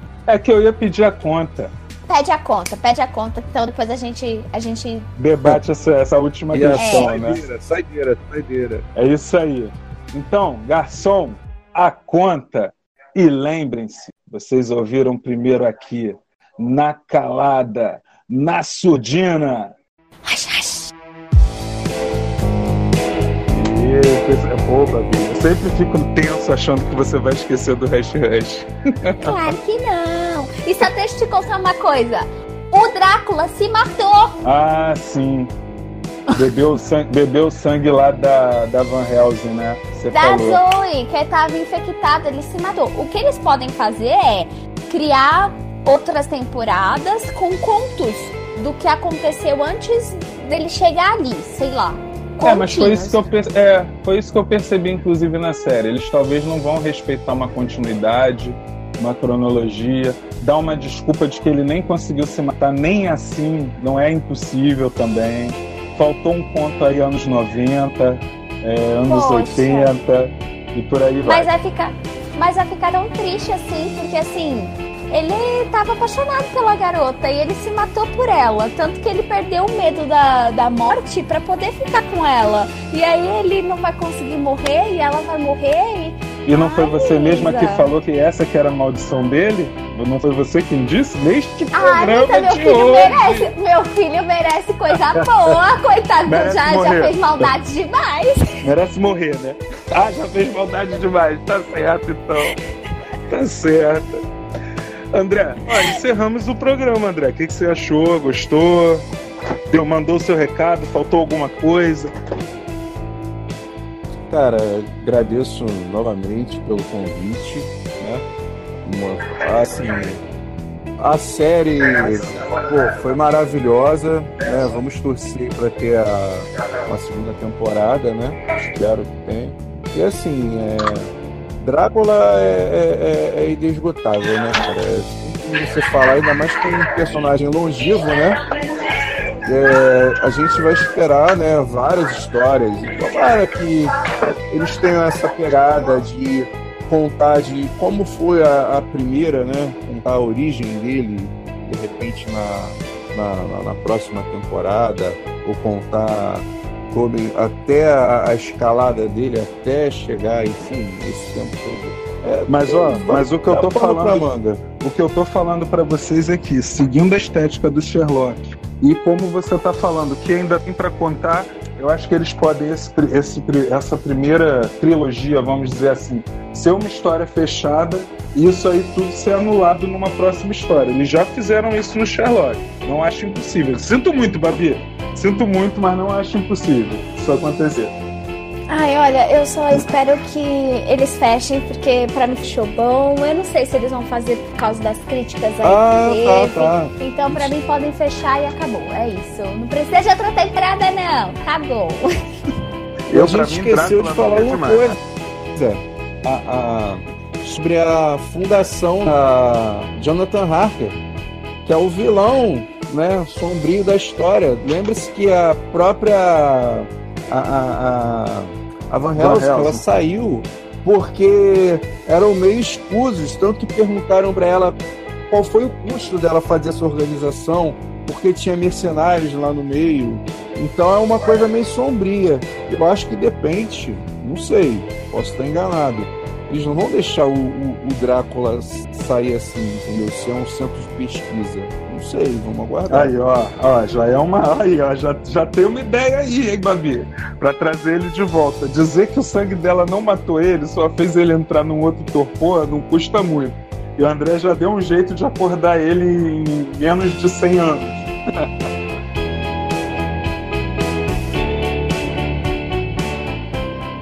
É que eu ia pedir a conta. Pede a conta, pede a conta, então depois a gente. A gente. Debate essa, essa última a questão, É. né? saideira, saideira, saideira. É isso aí. Então, garçom, a conta. E lembrem-se, vocês ouviram primeiro aqui, na calada, na surdina. E, coisa boba, Bia. Eu sempre fico tenso achando que você vai esquecer do hash hash. Claro que não! E só deixa eu te contar uma coisa. O Drácula se matou. Ah, sim. Bebeu sangue, bebeu sangue lá da, da Van Helsing, né? Você Da falou. Zoe, que estava infectado, ele se matou. O que eles podem fazer é criar outras temporadas com contos do que aconteceu antes dele chegar ali, sei lá. É, mas foi isso, que eu é, foi isso que eu percebi, inclusive, na série. Eles talvez não vão respeitar uma continuidade, uma cronologia, dar uma desculpa de que ele nem conseguiu se matar, nem assim, não é impossível também. Faltou um conto aí anos 90, é, anos Poxa. 80 e por aí vai. Mas vai ficar. Mas vai ficar tão triste assim, porque assim, ele tava apaixonado pela garota e ele se matou por ela. Tanto que ele perdeu o medo da, da morte pra poder ficar com ela. E aí ele não vai conseguir morrer e ela vai morrer e. E não foi você Ai, mesma que falou que essa que era a maldição dele? Não foi você quem disse? Neste Ai, programa Rita, meu de filho hoje. merece. Meu filho merece coisa boa. Coitado, Merece já, já fez maldade demais. Merece morrer, né? Ah, já fez maldade demais. Tá certo, então. Tá certo. André, ó, encerramos o programa, André. O que, que você achou? Gostou? Deu, mandou o seu recado? Faltou alguma coisa? Cara, agradeço novamente pelo convite, né? Uma- assim, a série pô, foi maravilhosa, né? Vamos torcer para ter a, uma segunda temporada, né? Espero que tenha. E assim, é, Drácula é, é, é inesgotável, né, cara? É você falar, ainda mais com um personagem longevo, né? É, a gente vai esperar né, várias histórias. Tomara que eles tenham essa pegada de contar de como foi a, a primeira, né? Contar a origem dele, de repente, na, na- na próxima temporada, ou contar ele- até a, a escalada dele, até chegar, enfim, esse tempo todo. É, Mas, ó, é, mas o que eu dá tô falando- manga. O que eu tô falando pra vocês é que, seguindo a estética do Sherlock, e como você tá falando que ainda tem pra contar, eu acho que eles podem, esse, esse essa primeira trilogia, vamos dizer assim, ser uma história fechada e isso aí tudo ser anulado numa próxima história. Eles já fizeram isso no Sherlock. Não acho impossível. Sinto muito, Babi. Sinto muito, mas não acho impossível isso acontecer. Ai, olha, eu só espero que eles fechem, porque pra mim fechou bom. Eu não sei se eles vão fazer por causa das críticas aí Ah, que tá, teve. tá. Então, pra mim, podem fechar e acabou. É isso. Não precisa de outra temporada, não. Acabou. A Eu, pra gente mim, esqueceu de falar é uma demais. coisa. A, a- sobre a fundação da Jonathan Harker, que é o vilão né, sombrio da história. Lembre-se que a própria a, a, a, Van Helsing, ela saiu porque eram meio escusos, tanto que perguntaram para ela qual foi o custo dela fazer essa organização, porque tinha mercenários lá no meio. Então é uma coisa meio sombria. Eu acho que depende, não sei, posso estar enganado. Eles não vão deixar o, o- o Drácula sair assim, entendeu? Se é um centro de pesquisa. Não sei, vamos aguardar. Aí, ó, ó, já é uma. Aí, ó, já, já tem uma ideia aí, hein, Babi? Pra trazer ele de volta. Dizer que o sangue dela não matou ele, só fez ele entrar num outro torpor, não custa muito. E o André já deu um jeito de acordar ele em menos de 100 anos.